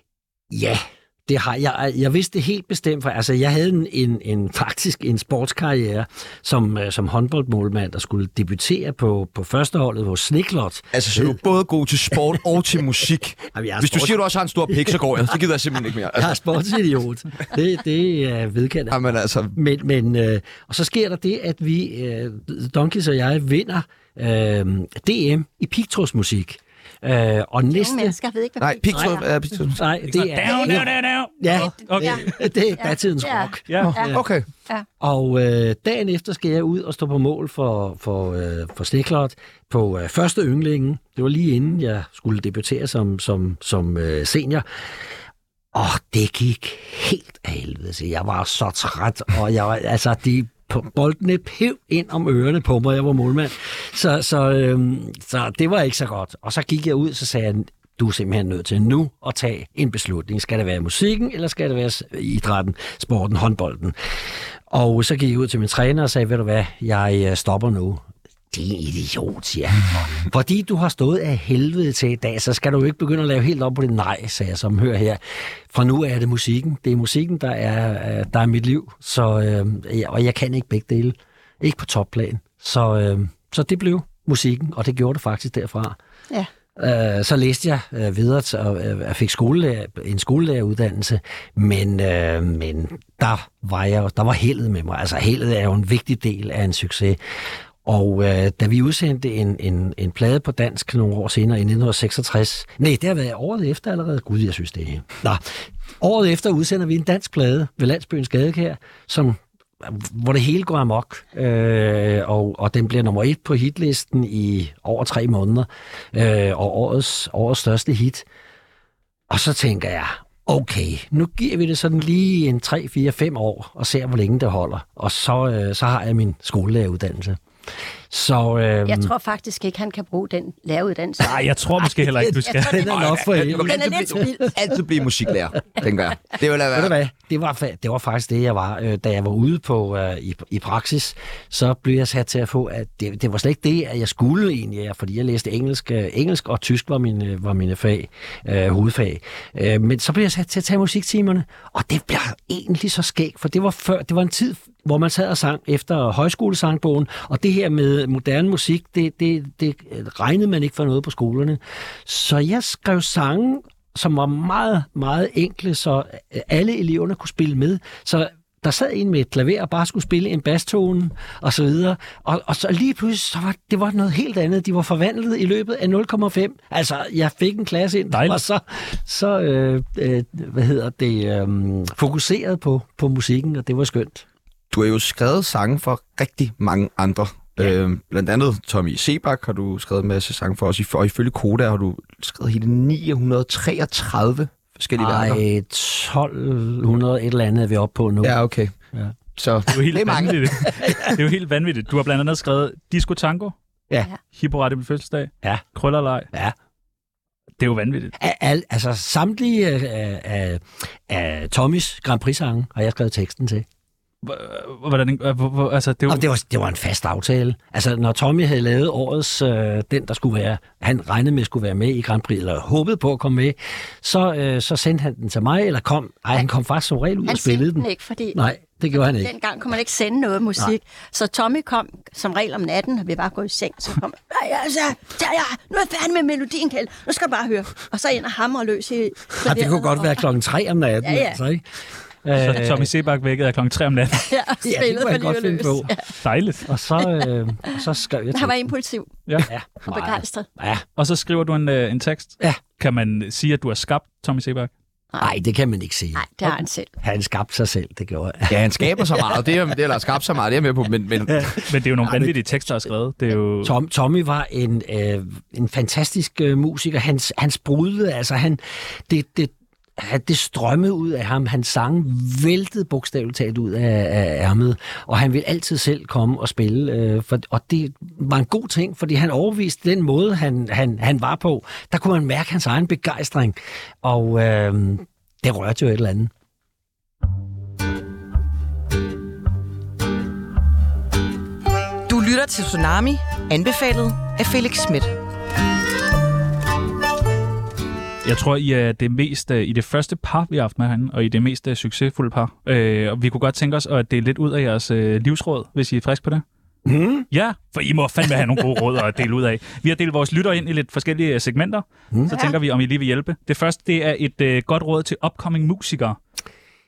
Ja, det har jeg. Jeg vidste det helt bestemt, for altså, jeg havde en, en, en faktisk en sportskarriere som, øh, som håndboldmålmand, der skulle debutere på, på førsteholdet hos Sniklot. Altså, så du er både god til sport og til musik. Jamen, jeg er Hvis du sports- siger, du også har en stor pik, så går jeg. Så gider jeg simpelthen ikke mere. Jeg Altså, er sportsidiot. Det, det er vedkendt. jamen, altså, Men, men øh, og så sker der det, at vi, øh, Donkeys og jeg, vinder øh, DM i pigtrådsmusik. Øh, og Unge næste... mennesker ved ikke, hvad nej, pigtråd pigtråd. er. Ja, pigtråd. Nej, det er... Down, down, down, down. Ja, Okay. det, det er Ja. datidens Ja. rock. Ja. Okay. Og øh, dagen efter skal jeg ud og stå på mål for, for, øh, for Sneklot på øh, første ynglingen. Det var lige inden jeg skulle debutere som, som, som øh, senior. Og det gik helt af helvede til. Jeg var så træt, og jeg var, altså, de på- boldene pev ind om ørerne på mig. Jeg var målmand. Så, så, øhm, så det var ikke så godt. Og så gik jeg ud, så sagde jeg, du er simpelthen nødt til nu at tage en beslutning. Skal det være musikken, eller skal det være s- idrætten, sporten, håndbolden? Og så gik jeg ud til min træner og sagde, ved du hvad, jeg øh, stopper nu. Din idiot, siger han. Fordi du har stået af helvede til i dag, så skal du jo ikke begynde at lave helt op på det. Nej, sagde jeg som hører her. Fra nu er det musikken. Det er musikken, der er, øh, der er mit liv. Så, øh, ja, og jeg kan ikke begge dele. Ikke på topplan. Så, øh, så det blev musikken, og det gjorde det faktisk derfra. Ja. Øh, så læste jeg øh, videre til- og øh, jeg fik skolelærer, en skolelæreruddannelse, men, øh, men der var jeg, der var heldet med mig. Altså heldet er jo en vigtig del af en succes. Og øh, da vi udsendte en, en, en plade på dansk nogle år senere i 1966, nej, det har været året efter allerede. Gud, jeg synes det er. Nå, året efter udsender vi en dansk plade ved Landsbyens Gadekær, som hvor det hele går amok, øh, og, og den bliver nummer et på hitlisten i over tre måneder, øh, og årets, årets største hit. Og så tænker jeg, okay, nu giver vi det sådan lige en 3, 4, 5 år, og ser, hvor længe det holder. Og så, øh, så har jeg min skolelæreruddannelse. Så øh, Jeg tror faktisk ikke, han kan bruge den læreruddannelse. Nej, jeg tror måske heller ikke, du skal. tror, den er nok for Du evigt. kan Den er altid lidt blive- altid blive musiklærer, tænker jeg. Det vil da Ved du være. hvad? Det var, fa- det var faktisk det, jeg var. Øh, Da jeg var ude på, øh, i, i praksis, så blev jeg sat til at få, at det, det var slet ikke det, at jeg skulle egentlig, ja, fordi jeg læste engelsk, øh, engelsk og tysk var mine, var mine fag, øh, hovedfag. Øh, men så blev jeg sat til at tage musiktimerne, og det blev egentlig så skægt, for det var, før, det var en tid, hvor man sad og sang efter højskolesangbogen, og det her med moderne musik, det, det, det regnede man ikke for noget på skolerne. Så jeg skrev sange som var meget, meget enkle, så alle eleverne kunne spille med. Så der sad en med et klaver og bare skulle spille en bastone og så videre. Og, og så lige pludselig, så var det var noget helt andet. De var forvandlet i løbet af 0,5. Altså, jeg fik en klasse ind, der Dejligt. var så, så øh, øh, hvad hedder det, øh, fokuseret på, på musikken, og det var skønt. Du har jo skrevet sange for rigtig mange andre. Øhm, blandt andet Tommy Sebak har du skrevet en masse sange for os, i- og ifølge Koda har du skrevet hele 933 forskellige værker. Ej, 1200 et eller andet er vi oppe på nu. Ja, okay. Ja. Så Det er jo Det helt er mange. vanvittigt. Det er jo helt vanvittigt. Du har blandt andet skrevet Disco Tango. Ja. Hippo Rette min fødselsdag. Ja. Krøllerlej. Ja. Det er jo vanvittigt. Af, al, altså samtlige af, af, af Tommys Grand Prix-sange har jeg skrevet teksten til. H- Hvordan, h- h- h- altså, det er jo, Og det var, det var en fast aftale. Altså, når Tommy havde lavet årets, øh, den der skulle være, han regnede med skulle være med i Grand Prix, eller håbede på at komme med, så, øh, så sendte han den til mig, eller kom, ej, han kom faktisk som regel ud Han og spillede sendte den. den ikke, fordi Nej, det gjorde han ikke. dengang kunne man ikke sende noget musik. Nej. Så Tommy kom som regel om natten, og vi bare gået i seng, så kom han, "Ej, altså, ja, ja, nu er jeg færdig med melodien, Kjeld. Nu skal du bare høre. Og så ind og hamre løs i Og det kunne godt være klokken tre om natten, Ja, ja. altså, ikke? så Øh, Tommy Sebak vækkede af klokken 3 om natten. Ja, og ja, det spillet kunne for jeg godt livet finde løs. på. Dejligt. Og så, øh, og så skrev jeg Han var teksten. impulsiv Ja, og meget. begejstret. ja, Og så skriver du en, øh, en tekst. Ja. Kan man sige, at du har skabt Tommy Sebak? Nej, det kan man ikke sige. Nej, det har han selv. Han skabte sig selv, det gjorde jeg. Ja, han skaber så meget, det er, det er, eller skabt så meget, det er jeg med på, men, men Men det er jo nogle vanvittige tekster, der er skrevet. Det er jo... Tom, Tommy var en, øh, en fantastisk øh, musiker. Han, han sprudlede, altså han, det, det, han- det strømmede ud af ham. Hans sang væltede bogstaveligt talt ud af, af ærmet, og han ville altid selv komme og spille. Øh, for, og det var en god ting, fordi han overviste den måde, han, han, han var på. Der kunne man mærke hans egen begejstring, og øh, det rørte jo et eller andet. Du lytter til Tsunami, anbefalet af Felix Schmidt. Jeg tror, I er det mest, øh, i det første par, vi har haft med han, og i det mest øh, succesfulde par. Øh, og vi kunne godt tænke os at dele lidt ud af jeres øh, livsråd, hvis I er frisk på det. Mm. Ja, for I må fandme have nogle gode råd at dele ud af. Vi har delt vores lytter ind i lidt forskellige øh, segmenter, mm. så tænker vi, om I lige vil hjælpe. Det første, det er et øh, godt råd til upcoming musikere.